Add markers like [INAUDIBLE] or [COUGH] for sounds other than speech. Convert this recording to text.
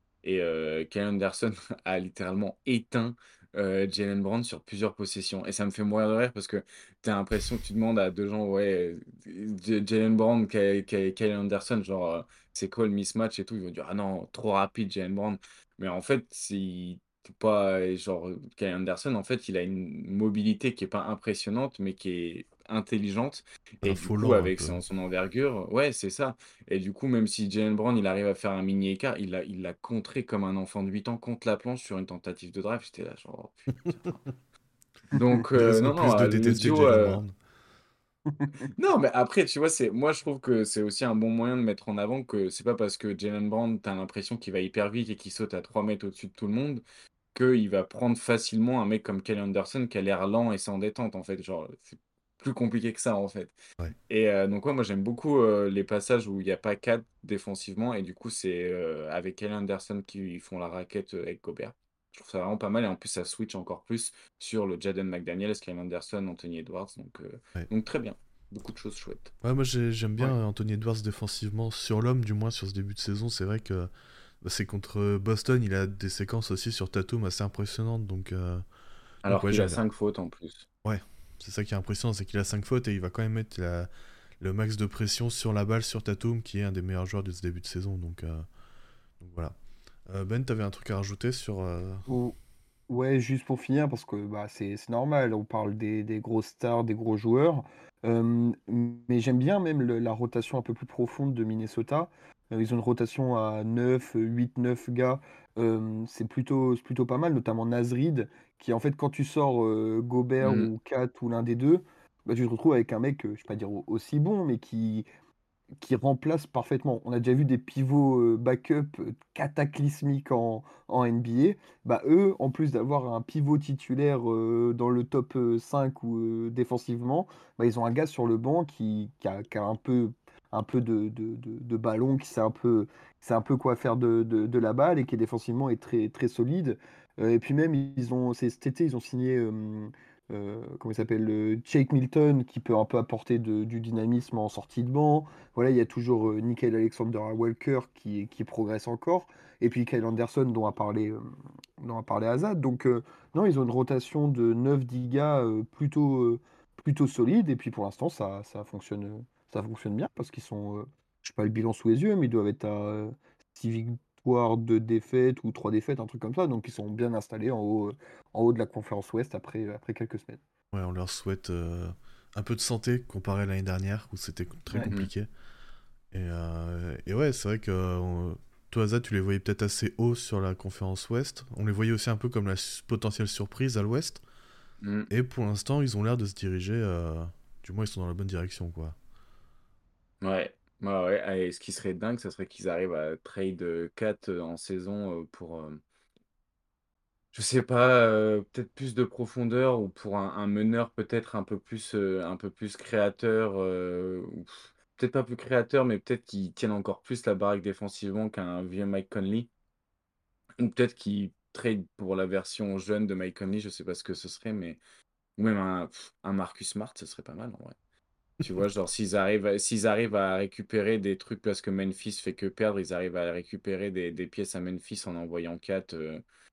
Et Kyle Anderson [LAUGHS] a littéralement éteint euh, Jalen Brown sur plusieurs possessions. Et ça me fait mourir de rire parce que tu as l'impression que tu demandes à deux gens, ouais, Jalen Brown, Ky- Ky- Kyle Anderson, genre, euh, c'est quoi le mismatch et tout? Ils vont dire, ah non, trop rapide, Jalen Brown. Mais en fait, c'est pas, genre, Kyle Anderson, en fait, il a une mobilité qui est pas impressionnante, mais qui est intelligente. Et du coup, avec son, son envergure, ouais, c'est ça. Et du coup, même si Jalen Brown, il arrive à faire un mini écart, il l'a il l'a contré comme un enfant de 8 ans contre la planche sur une tentative de drive. J'étais là, genre, oh, putain. Donc, [LAUGHS] euh, non, non, plus de euh, duo. Euh. [LAUGHS] Non, mais après, tu vois, c'est moi, je trouve que c'est aussi un bon moyen de mettre en avant que c'est pas parce que Jalen Brown, t'as l'impression qu'il va hyper vite et qu'il saute à 3 mètres au-dessus de tout le monde qu'il va prendre facilement un mec comme Kelly Anderson qui a l'air lent et sans détente, en fait. Genre, plus compliqué que ça, en fait. Ouais. Et euh, donc, ouais, moi, j'aime beaucoup euh, les passages où il n'y a pas 4 défensivement. Et du coup, c'est euh, avec Kelly Anderson qui font la raquette avec Gobert. Je trouve ça vraiment pas mal. Et en plus, ça switch encore plus sur le Jaden McDaniels, Kelly Anderson, Anthony Edwards. Donc, Ouais. donc très bien. Beaucoup de choses chouettes. Ouais, moi j'ai- j'aime bien. Anthony Edwards défensivement sur l'homme, du moins sur ce début de saison. C'est vrai que bah, c'est contre Boston, il a des séquences aussi sur Tatum assez impressionnantes. Donc, donc Alors ouais, qu'il a j'aime bien. 5 fautes en plus. Ouais, c'est ça qui est impressionnant, c'est qu'il a 5 fautes et il va quand même mettre le max de pression sur la balle sur Tatum, qui est un des meilleurs joueurs de ce début de saison. Donc, euh, voilà. Euh, ben, t'avais un truc à rajouter sur. euh, Ou- Ouais, juste pour finir, parce que bah, c'est normal, on parle des, des stars, des gros joueurs. Mais j'aime bien même la rotation un peu plus profonde de Minnesota. Euh, ils ont une rotation à 9, 8, 9 gars. Euh, c'est plutôt, plutôt pas mal, notamment Nasrid, qui en fait, quand tu sors euh, Gobert Mhm. ou Kat ou l'un des deux, bah, tu te retrouves avec un mec, euh, je vais pas dire au- aussi bon, mais qui, qui remplace parfaitement. On a déjà vu des pivots backup cataclysmiques en, en NBA. Bah, eux, en plus d'avoir un pivot titulaire dans le top euh, 5 ou défensivement, bah, ils ont un gars sur le banc qui, qui a, qui a un peu, un peu de, de, de- ballon, qui sait un peu, sait un peu quoi faire de, la balle et qui défensivement est très, très solide. Euh, et puis même, ils ont, c'est cet été, ils ont signé euh, euh, comment il s'appelle, le Jake Milton, qui peut un peu apporter du dynamisme en sortie de banc. Voilà, il y a toujours euh, Nickel Alexander-Walker qui, qui progresse encore. Et puis Kyle Anderson, dont a parlé, dont a parlé Azad. Donc, non, ils ont une rotation de 9-10 gars plutôt, plutôt solide. Et puis pour l'instant, ça, ça fonctionne, ça fonctionne bien parce qu'ils sont, euh, je sais pas le bilan sous les yeux, mais ils doivent être à 6 victoires, 2 défaites ou 3 défaites, un truc comme ça. Donc, ils sont bien installés en haut, euh, en haut de la conférence Ouest après, après quelques semaines. Ouais, on leur souhaite euh, un peu de santé comparé à l'année dernière où c'était très Ouais. compliqué. Et, euh, et ouais, c'est vrai que euh, toi, tu les voyais peut-être assez haut sur la conférence Ouest. On les voyait aussi un peu comme la potentielle surprise à l'Ouest. Mhm. Et pour l'instant, ils ont l'air de se diriger. euh, du moins, ils sont dans la bonne direction, quoi. Ouais, ouais, ouais. Et ce qui serait dingue, ça serait qu'ils arrivent à trade 4 en saison pour, je sais pas, peut-être plus de profondeur ou pour un, meneur peut-être un peu plus, un peu plus créateur, peut-être pas plus créateur, mais peut-être qu'ils tiennent encore plus la baraque défensivement qu'un vieux Mike Conley, ou peut-être qu'ils trade pour la version jeune de Mike Conley, je sais pas ce que ce serait, mais ou même un, un Marcus Smart, ce serait pas mal en vrai. Tu vois, genre, s'ils arrivent, s'ils arrivent à récupérer des trucs parce que Memphis fait que perdre, ils arrivent à récupérer des, pièces à Memphis en envoyant 4